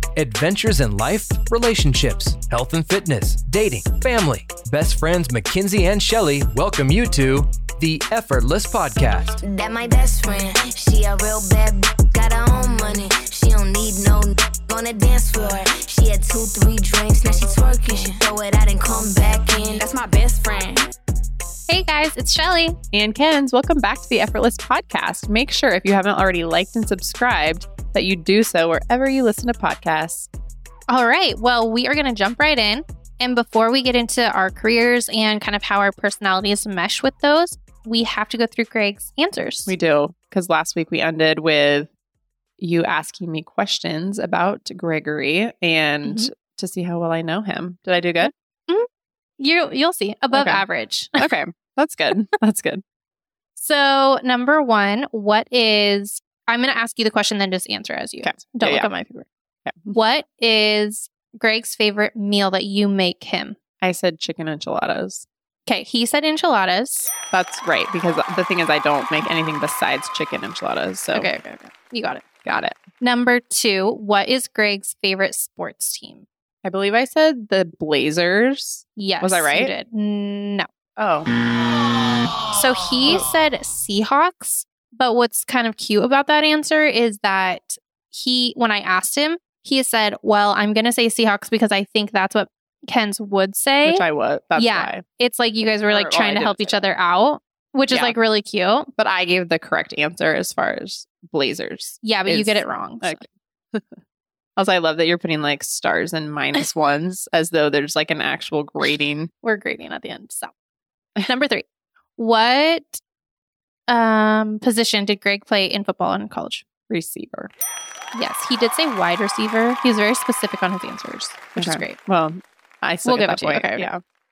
Adventures in life, relationships, health and fitness, dating, family. Best friends Mackenzie and Shelly welcome you to the Effortless Podcast. That my best friend, she a real bad b- got her own money. She don't need no n- on the dance floor. She had two, three drinks, now she twerking. She throw it out and come back in. That's my best friend. Hey guys, it's Shelly. And Kens, welcome back to the Effortless Podcast. Make sure if you haven't already liked and subscribed that you do so wherever you listen to podcasts. All right, well, we are going to jump right in. And before we get into our careers and kind of how our personalities mesh with those, we have to go through Greg's answers. We do, because last week we ended with you asking me questions about Gregory and Mhm. to see how well I know him. Did I do good? you, you'll see, above Okay. average. Okay. That's good. That's good. So, number one, what is, I'm going to ask you the question, then just answer as you. Okay. Don't Yeah, look yeah. at my paper. Okay. What is Greg's favorite meal that you make him? I said chicken enchiladas. Okay, he said enchiladas. That's right, because the thing is, I don't make anything besides chicken enchiladas. So, Okay, okay, okay. You got it. got it. Number two, what is Greg's favorite sports team? I believe I said the Blazers. Yes. Was I you right? did. No. Oh, Mm. So he said Seahawks, but what's kind of cute about that answer is that he, when I asked him, he said, Well, I'm going to say Seahawks because I think that's what Ken's would say. which I was. That's Yeah. why. it's like you guys were like Or- well, I trying to didn't help say each that. other out, which is Yeah. like really cute. But I gave the correct answer as far as Blazers. Yeah, but you Is- get it wrong. so- Okay. Also, I love that you're putting like stars and minus ones as though there's like an actual grading. we're grading at the end. So, number three, what um position did Greg play in football in college? Receiver. Yes, he did say wide receiver. He was very specific on his answers, which is Okay. great. Well, I still We'll get give that it to you. point. Okay, okay. Yeah.